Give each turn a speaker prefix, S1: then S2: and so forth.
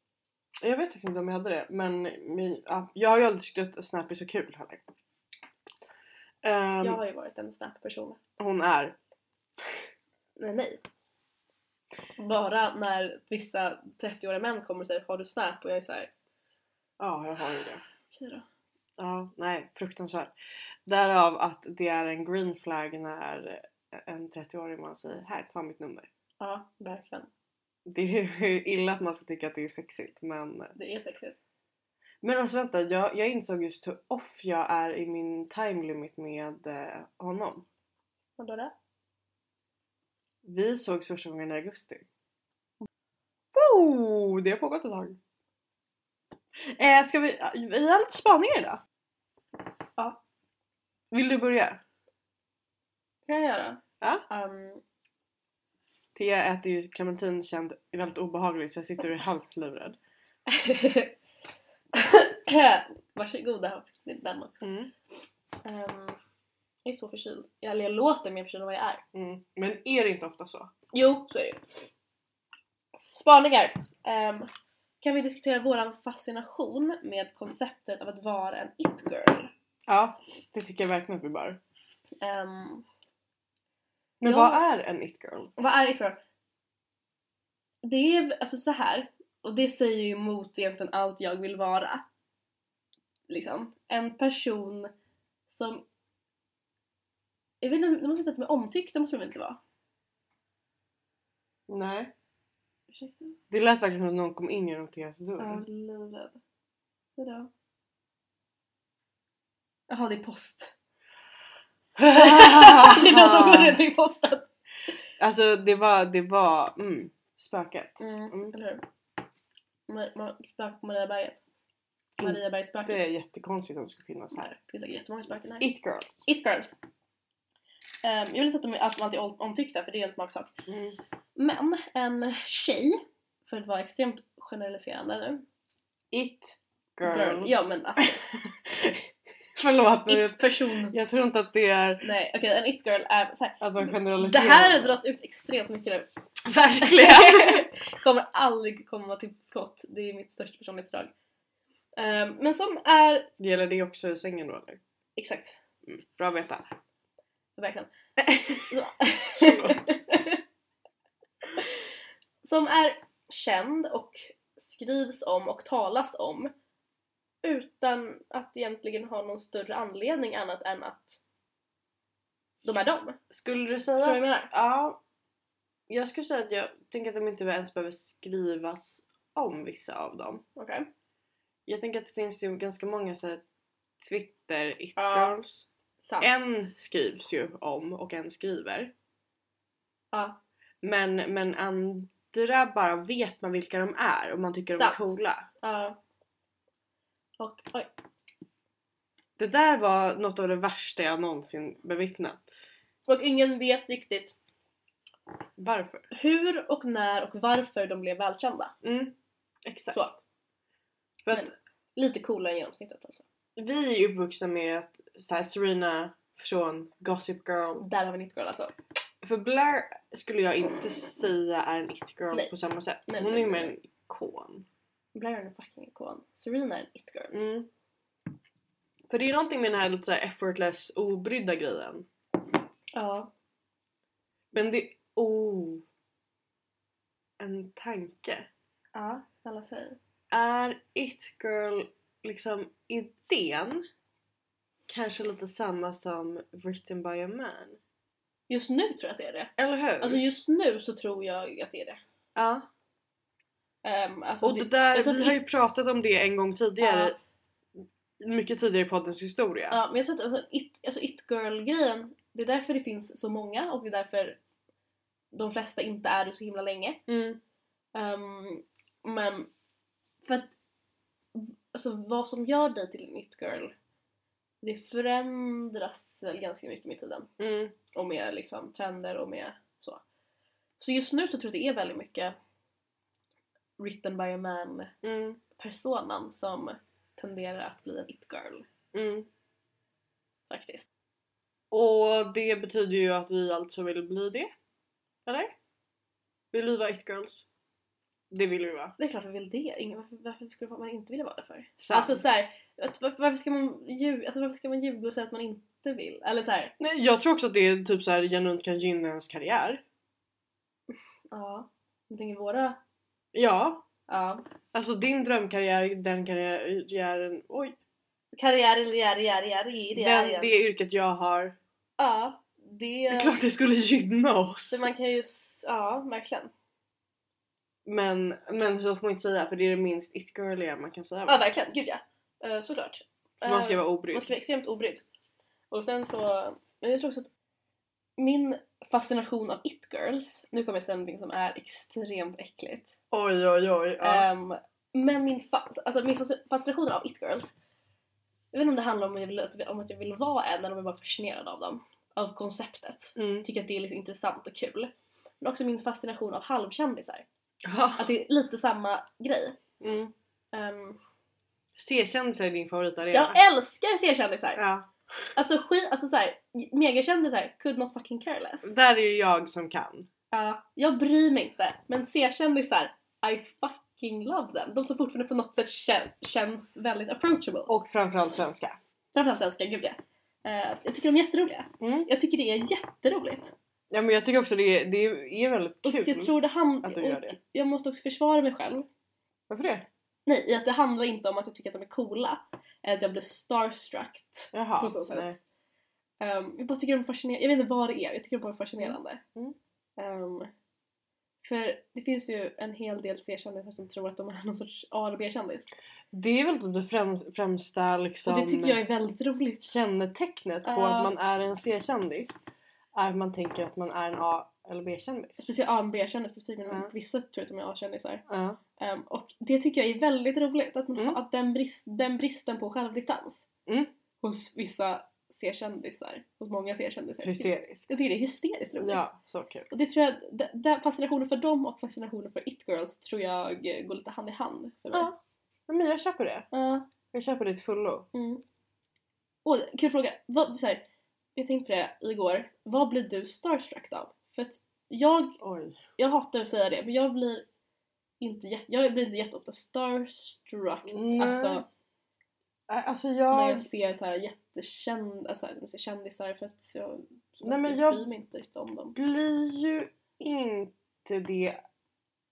S1: Jag vet faktiskt inte om jag hade det men men, ja, jag har ju aldrig tyckt att Snap är så kul heller. Ehm,
S2: Jag har ju varit en Snap-person.
S1: Hon är
S2: Nej, nej. Bara när vissa 30-åriga män kommer och säger har du Snap? Och jag är såhär
S1: Ja, jag har ju det.
S2: okej då.
S1: Ja, nej, fruktansvärt. Därav att det är en green flag när en 30-årig man säger här, ta mitt nummer.
S2: Ja, verkligen.
S1: Det är ju illa att man ska tycka att det är sexigt men...
S2: Det är sexigt.
S1: Men alltså vänta, jag, jag insåg just hur off jag är i min time limit med eh, honom.
S2: Vadå det?
S1: Vi sågs första gången i augusti. Wow, det har pågått ett tag. Eh, ska vi... Vi har lite spaningar idag.
S2: Ja.
S1: Vill du börja?
S2: kan jag göra.
S1: Ja.
S2: Ehm,
S1: Thea äter ju clementin känd väldigt obehaglig så jag sitter och är halvt livrädd.
S2: Varsågoda, det är den också.
S1: Mm.
S2: Ehm, jag är så förkyld. Jag, eller jag låter mer förkyld än vad jag är.
S1: Mm. Men är det inte ofta så?
S2: Jo, så är det ju. Spaningar! Ehm, kan vi diskutera våran fascination med konceptet av att vara en it-girl?
S1: Ja, det tycker jag verkligen att vi bör.
S2: Ehm,
S1: Men
S2: Ja.
S1: vad är en it-girl?
S2: vad är it-girl? Det är alltså så här och det säger ju emot egentligen allt jag vill vara. Liksom. En person som... Jag vet inte, de måste inte vara omtyckt, det måste de inte vara.
S1: Nej.
S2: Ursäkta?
S1: Det lät verkligen som att någon kom in genom Theas
S2: Ja,
S1: dörr.
S2: jag är livrädd. Vadå? Jaha, det är post. det är någon som går runt i posten.
S1: alltså det var, det var, mm, spöket. Mm.
S2: Mm, eller hur? Mar- Mar- Spöket på Mariaberget.
S1: Mm.
S2: Mariabergsspöket.
S1: Det är jättekonstigt om det skulle finnas här.
S2: Nej, det finns säkert jättemånga spöken här.
S1: It-girls.
S2: It girls. Ehm, jag vill inte säga att de är att de alltid är om- omtyckta för det är en smaksak.
S1: Mm.
S2: Men en tjej, för att vara extremt generaliserande nu.
S1: It-girl.
S2: Ja men alltså,
S1: Förlåt men jag,
S2: it-person.
S1: jag tror inte att det är
S2: Nej okej, en it-girl är såhär.
S1: att man
S2: Det
S1: generaliserar.
S2: här dras ut extremt mycket nu.
S1: Verkligen!
S2: Kommer aldrig komma till skott. Det är mitt största personlighetsdrag. Ehm, men som är,
S1: Gäller det också i sängen då eller?
S2: exakt,
S1: Mm. Bra att veta.
S2: verkligen.
S1: Förlåt.
S2: som är känd och skrivs om och talas om utan att egentligen ha någon större anledning annat än att de är dem.
S1: Skulle du
S2: Förstår du vad jag
S1: säga...
S2: menar?
S1: Ja. Jag skulle säga att jag tänker att de inte ens behöver skrivas om vissa av dem.
S2: Okej.
S1: Jag tänker att det finns ju ganska många så här, Twitter
S2: Ja.
S1: it-girls.
S2: Sant.
S1: En skrivs ju om och en skriver.
S2: Ja.
S1: Men, men andra bara vet man vilka de är och man tycker
S2: Sant.
S1: de är coola.
S2: ja. Och oj.
S1: Det där var något av det värsta jag någonsin bevittnat.
S2: Och ingen vet riktigt
S1: Varför?
S2: hur och när och varför de blev välkända.
S1: Mm. Exakt.
S2: Så.
S1: För att
S2: Men- Lite coolare än genomsnittet alltså.
S1: vi är ju uppvuxna med att så här, Serena från Gossip Girl.
S2: Där har vi 90 alltså.
S1: För Blair skulle jag inte säga är en it-girl
S2: Nej.
S1: på samma sätt.
S2: Nej,
S1: Hon
S2: nej,
S1: är ju
S2: nej,
S1: mer en ikon.
S2: Blair är en fucking ikon. Serena är en it-girl.
S1: Mm. För det är ju någonting med den här lite så här effortless, obrydda grejen.
S2: Ja.
S1: Men det... Oh! En tanke.
S2: Ja, snälla säg.
S1: Är It Girl liksom idén kanske lite samma som Written by a Man?
S2: Just nu tror jag att det är det.
S1: Eller hur?
S2: Alltså just nu så tror jag att det är det.
S1: ja.
S2: Ehm, alltså
S1: Och det där,
S2: jag tror
S1: vi
S2: att
S1: har ju
S2: It-
S1: pratat om det en gång tidigare. Mycket tidigare i poddens historia.
S2: Ja, men jag tror att alltså, it, alltså it girl-grejen, det är därför det finns så många och det är därför de flesta inte är det så himla länge.
S1: Mm.
S2: Ehm, men för att alltså, vad som gör dig till en it girl det förändras väl ganska mycket med tiden
S1: Mm.
S2: och med liksom trender och med så. Så just nu så tror jag att det är väldigt mycket written by a man
S1: Mm.
S2: personan som tenderar att bli en it girl
S1: Mm.
S2: faktiskt.
S1: Och det betyder ju att vi alltså vill bli det. Eller? Vill vi vara It Girls? Det vill vi vara.
S2: Det är klart vi vill det. Ingen, varför, varför skulle man inte vilja vara det för?
S1: Sant.
S2: Alltså såhär, varför, varför, ska man ljuga, alltså, varför ska man ljuga och säga att man inte vill? Eller såhär,
S1: Nej, jag tror också att det är typ så här genuint kan gynna ens karriär.
S2: ja. Jag tänker våra,
S1: Ja,
S2: ja.
S1: alltså din drömkarriär, den karriären, oj,
S2: Karriär, karriär, karriär, karriär.
S1: den, det yrket jag har.
S2: Ja,
S1: Det
S2: det...
S1: är klart det skulle gynna oss.
S2: Så man kan ju, s- ja verkligen.
S1: Men, men så får man inte säga för det är det minst it-girliga man kan säga.
S2: Ja verkligen, gud ja. Eh, såklart.
S1: För man ska
S2: Eh,
S1: vara
S2: Man
S1: obrydd.
S2: ska vara extremt obrydd. Och sen så, men jag tror också att min fascination av it-girls, nu kommer jag säga någonting som är extremt äckligt.
S1: Oj oj oj. Ja.
S2: Ehm, men min, fa- alltså min fas- fascination av it-girls, jag vet inte om det handlar om att, jag vill, att vi- om att jag vill vara en eller om jag bara är fascinerad av dem. Av konceptet.
S1: Mm.
S2: Jag tycker att det är liksom intressant och kul. Men också min fascination av halvkändisar.
S1: Ja.
S2: Att det är lite samma grej.
S1: Mm.
S2: Ehm,
S1: C-kändisar är din favoritarena.
S2: jag älskar C-kändisar!
S1: Ja.
S2: Alltså skit, alltså såhär, megakändisar, could not fucking care less.
S1: Där är ju jag som kan.
S2: Ja, jag bryr mig inte. Men C-kändisar, I fucking love them. De som fortfarande på något sätt kän- känns väldigt approachable.
S1: Och framförallt svenska.
S2: Framförallt svenska, gud ja. Eh, jag tycker de är jätteroliga.
S1: Mm.
S2: Jag tycker det är jätteroligt.
S1: Ja men jag tycker också det är, det är väldigt
S2: Och
S1: kul.
S2: jag tror det handlar...
S1: att de gör
S2: Och
S1: det.
S2: jag måste också försvara mig själv.
S1: Varför det?
S2: Nej, i att det handlar inte om att jag tycker att de är coola. Eller att jag blir starstruck.
S1: Jaha.
S2: På så sätt.
S1: nej.
S2: Ehm, jag bara tycker de är fascinerande. Jag vet inte vad det är, jag tycker de bara är fascinerande.
S1: Mm.
S2: Ehm, för det finns ju en hel del C-kändisar som tror att de är någon sorts A eller B-kändis.
S1: Det är väl typ det främ- främsta liksom,
S2: Och det tycker jag är väldigt roligt.
S1: kännetecknet på
S2: Ja.
S1: att man är en C-kändis. Är att man tänker att man är en A eller B-kändis.
S2: Speciellt A och B-kändis, specifikt men
S1: Ja.
S2: vissa tror att de är A-kändisar.
S1: Ja.
S2: Ehm, och det tycker jag är väldigt roligt, att, man
S1: Mm.
S2: har, att den, brist, den bristen på självdistans
S1: Mm.
S2: hos vissa C-kändisar, hos många C-kändisar. Jag,
S1: Hysterisk.
S2: jag tycker det är hysteriskt roligt.
S1: Ja, så kul.
S2: Och det tror jag, d- d- fascinationen för dem och fascinationen för it-girls tror jag eh, går lite hand i hand för mig.
S1: Ja. Nej, men jag köper det.
S2: Ja,
S1: Jag köper det till fullo.
S2: mm. Och kul fråga, vad, så här, jag tänkte på det igår, vad blir du starstruck av? För att jag
S1: Oj.
S2: jag hatar att säga det men jag blir inte, jä- jag blir inte jätteofta starstruck
S1: Nej.
S2: alltså,
S1: Nej, Alltså
S2: när
S1: jag...
S2: jag ser så här jättekänd, alltså, jag ser kändisar för att jag, så
S1: Nej,
S2: att
S1: men
S2: jag
S1: jag-
S2: bryr mig inte riktigt om dem.
S1: blir ju inte det